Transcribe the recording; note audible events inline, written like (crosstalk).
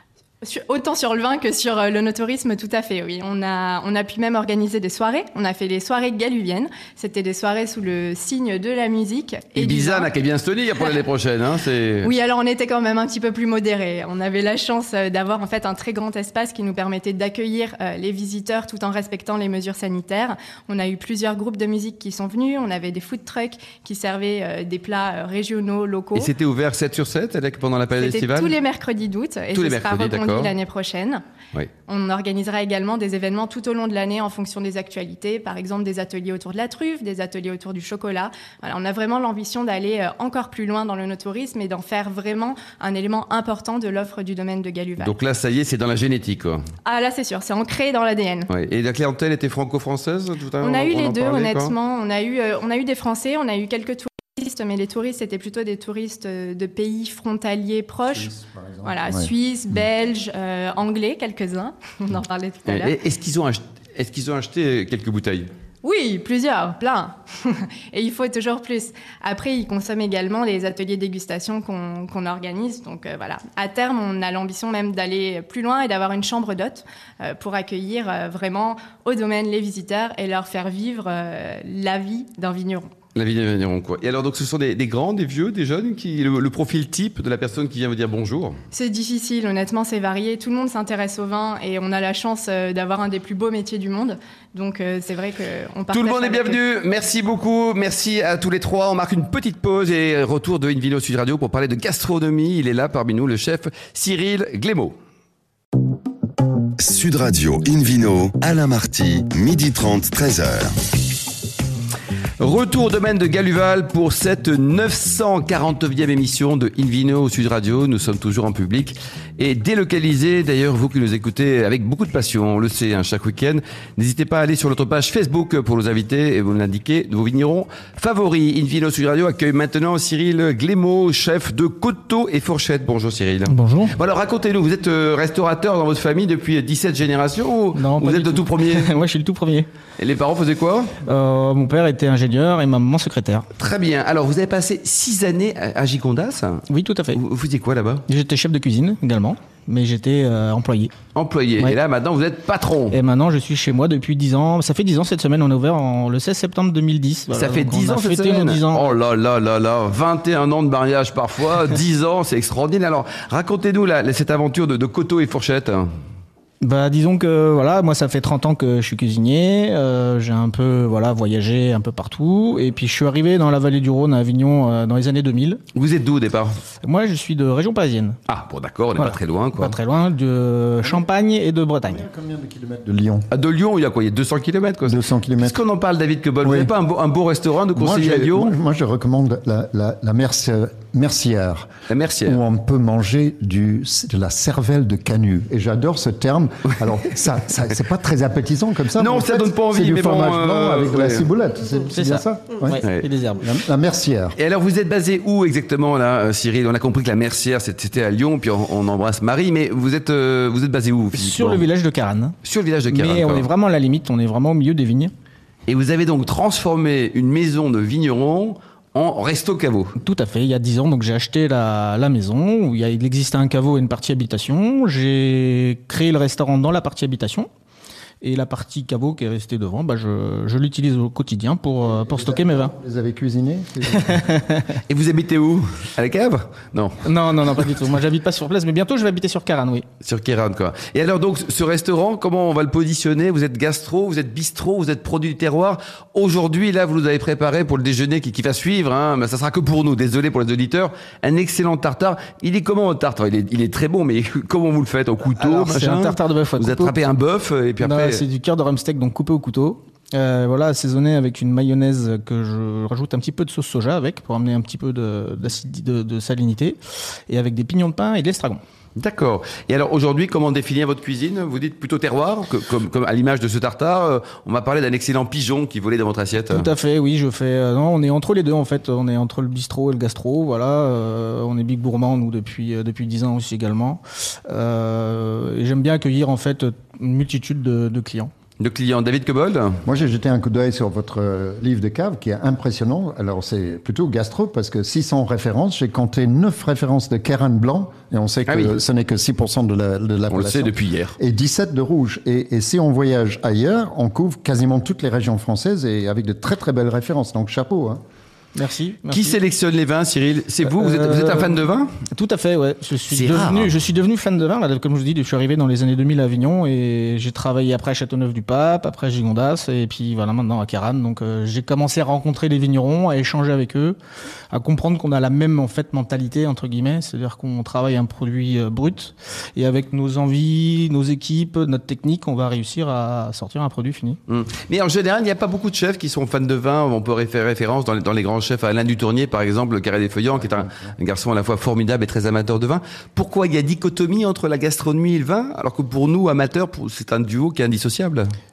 Autant sur le vin que sur euh, le notourisme, tout à fait, oui. On a, on a pu même organiser des soirées. On a fait des soirées galuviennes. C'était des soirées sous le signe de la musique. Et Ibiza n'a qu'à bien se tenir pour l'année prochaine. Hein, (laughs) oui, alors on était quand même un petit peu plus modéré. On avait la chance euh, d'avoir en fait un très grand espace qui nous permettait d'accueillir euh, les visiteurs tout en respectant les mesures sanitaires. On a eu plusieurs groupes de musique qui sont venus. On avait des food trucks qui servaient des plats régionaux, locaux. Et c'était ouvert 7 sur 7 pendant la période estivale tous les mercredis d'août. Tous les mercredis, l'année prochaine. Oui. On organisera également des événements tout au long de l'année en fonction des actualités, par exemple des ateliers autour de la truffe, des ateliers autour du chocolat. Voilà, on a vraiment l'ambition d'aller euh, encore plus loin dans le no-tourisme et d'en faire vraiment un élément important de l'offre du domaine de Galuval. Donc là, ça y est, c'est dans la génétique. Quoi. Ah là, c'est sûr, c'est ancré dans l'ADN. Ouais. Et la clientèle était franco-française tout à l'heure On a eu les deux, parlait, honnêtement. On a eu, euh, on a eu des Français, on a eu quelques touristes, mais les touristes étaient plutôt des touristes euh, de pays frontaliers proches. Voilà, Ouais. Suisse, belge, euh, anglais, quelques-uns. (laughs) On en parlait tout à l'heure. Est-ce qu'ils ont, acheté quelques bouteilles? Oui, plusieurs, plein. (laughs) Et il faut toujours plus. Après, ils consomment également les ateliers dégustation qu'on organise. Donc euh, voilà, à terme, on a l'ambition même d'aller plus loin et d'avoir une chambre d'hôtes euh, pour accueillir euh, vraiment au domaine les visiteurs et leur faire vivre euh, la vie d'un vigneron. La vie des vignerons, quoi. Et alors, donc, ce sont des, des grands, des vieux, des jeunes qui, le, le profil type de la personne qui vient vous dire bonjour? C'est difficile, honnêtement, c'est varié. Tout le monde s'intéresse au vin et on a la chance euh, d'avoir un des plus beaux métiers du monde. Donc euh, c'est vrai qu'on Tout le monde est bienvenu. Merci beaucoup. Merci à tous les trois. On marque une petite pause et retour de Invino Sud Radio pour parler de gastronomie. Il est là parmi nous, le chef Cyril Glémaud. Sud Radio Invino, Alain Marty, midi 30, 13h. Retour au domaine de Galuval pour cette 949e émission de Invino Sud Radio. Nous sommes toujours en public et délocalisés. D'ailleurs, vous qui nous écoutez avec beaucoup de passion, on le sait, hein, chaque week-end, n'hésitez pas à aller sur notre page Facebook pour nous inviter et vous l'indiquer vos vignerons favoris. Invino Sud Radio accueille maintenant Cyril Glémaud, chef de Coteau et Fourchette. Bonjour Cyril. Bonjour. Bon alors racontez-nous, vous êtes euh, restaurateur dans votre famille depuis 17 générations ou Non, vous êtes le tout premier (laughs) Moi, je suis le tout premier. Et les parents faisaient quoi? Euh, mon père était ingénieur et ma maman secrétaire. Très bien. Alors vous avez passé 6 années à Gigondas Oui, tout à fait. Vous vous faisiez quoi là-bas? J'étais chef de cuisine également, mais j'étais euh, employé. Employé. Ouais. Et là maintenant vous êtes patron. Et maintenant, je suis chez moi depuis 10 ans. Ça fait 10 ans cette semaine. On a ouvert en, le 16 septembre 2010. Voilà, Ça fait donc 10 on a ans cette semaine 10 ans. Oh là là là là 21 ans de mariage parfois, (laughs) 10 ans, c'est extraordinaire. Alors racontez-nous cette aventure de, de coteau et fourchette. Bah, disons que voilà, moi, ça fait 30 ans que je suis cuisinier. Euh, j'ai un peu voilà voyagé un peu partout. Et puis, je suis arrivé dans la vallée du Rhône à Avignon euh, dans les années 2000. Vous êtes d'où au départ? Moi, je suis de région parisienne. Ah bon d'accord, on n'est Voilà. pas très loin quoi. Pas très loin de Champagne et de Bretagne. Combien de kilomètres de Lyon? Ah, de Lyon, il y a quoi? Il y a 200 km quoi. 200 kilomètres. Qu'est-ce qu'on en parle David Quebol Vous n'avez pas un beau, un beau restaurant de Moi, conseiller à Lyon? moi, moi, je recommande la, la, la Merci- Mercière, La Mercière. où on peut manger du, de la cervelle de canut. Et j'adore ce terme. Alors, ça, ça c'est pas très appétissant comme ça. Non, ça fait, donne pas envie, C'est du bon, fromage euh, blanc avec de la ciboulette. C'est bien ça, Ouais. Ouais, Ouais. Et des herbes. La, la Mercière. Et alors, vous êtes basé où exactement, là, euh, Cyril? On a compris que la Mercière, c'était à Lyon, puis on, on embrasse Marie, mais vous êtes, euh, vous êtes basé où Sur le village de Caranne. Sur le village de Carin. Mais on est vraiment à la limite, on est vraiment au milieu des vignes. Et vous avez donc transformé une maison de vigneron resto caveau. Tout à fait, il y a 10 ans, donc j'ai acheté la, maison où il, y il existait un caveau et une partie habitation. J'ai créé le restaurant dans la partie habitation. Et la partie caveau qui est restée devant, bah je, je l'utilise au quotidien pour, euh, pour stocker mes vins. Vous les avez cuisinés (laughs) Et vous habitez où? À la cave? Non, Non, non, non, pas du tout. Moi, j'habite pas sur place, mais bientôt, je vais habiter sur Caranne, oui. sur Kéran, quoi. Et alors, donc, ce restaurant, comment on va le positionner? Vous êtes gastro, vous êtes bistrot, vous êtes produit du terroir. Aujourd'hui, là, vous nous avez préparé pour le déjeuner qui, qui va suivre, hein, mais ça sera que pour nous, désolé pour les auditeurs, un excellent tartare. Il est comment, votre tartare? Il est, il est très bon, mais (laughs) comment vous le faites? Au couteau, Alors, c'est machin? un tartare de bœuf Vous couteau. attrapez un bœuf, et puis Non, c'est du cœur de rumsteak, donc coupé au couteau. Euh, voilà, assaisonné avec une mayonnaise que je rajoute un petit peu de sauce soja avec pour amener un petit peu de, de, de salinité et avec des pignons de pain et de l'estragon. D'accord. Et alors aujourd'hui, comment définir votre cuisine? Vous dites plutôt terroir, comme, comme à l'image de ce tartare. euh, on m'a parlé d'un excellent pigeon qui volait dans votre assiette. Tout à fait, oui, je fais. euh, non, on est entre les deux en fait. On est entre le bistrot et le gastro. Voilà, euh, on est big gourmand nous depuis depuis dix ans aussi également. Et j'aime bien accueillir en fait une multitude de, de clients. Le client David Cobold Moi, j'ai jeté un coup d'œil sur votre euh, livre de cave qui est impressionnant. Alors, c'est plutôt gastro parce que 600 références. J'ai compté 9 références de Caran blanc et on sait que Ah oui. ce n'est que 6% de la, de la On le sait depuis hier. Et 17 de rouge. Et, et si on voyage ailleurs, on couvre quasiment toutes les régions françaises et avec de très très belles références. Donc, chapeau. Hein. Merci. Qui sélectionne les vins, Cyril? C'est vous vous, êtes, vous êtes un fan de vin? Tout à fait, ouais. Je suis rare, devenu, hein. je suis devenu fan de vin. Là, comme je vous dis, je suis arrivé dans les années 2000 à Avignon et j'ai travaillé après à Châteauneuf-du-Pape, après à Gigondas et puis voilà maintenant à Caran. Donc euh, j'ai commencé à rencontrer les vignerons, à échanger avec eux, à comprendre qu'on a la même en fait mentalité entre guillemets, c'est-à-dire qu'on travaille un produit euh, brut et avec nos envies, nos équipes, notre technique, on va réussir à sortir un produit fini. Hum. Mais en général, il n'y a pas beaucoup de chefs qui sont fans de vin. On peut faire référence dans les, dans les grands chefs à Alain Dutournier, par exemple, le Carré des Feuillants, qui est un, garçon à la fois formidable et très amateur de vin. Pourquoi il y a dichotomie entre la gastronomie et le vin, alors que pour nous, amateurs, c'est un duo qui est indissociable?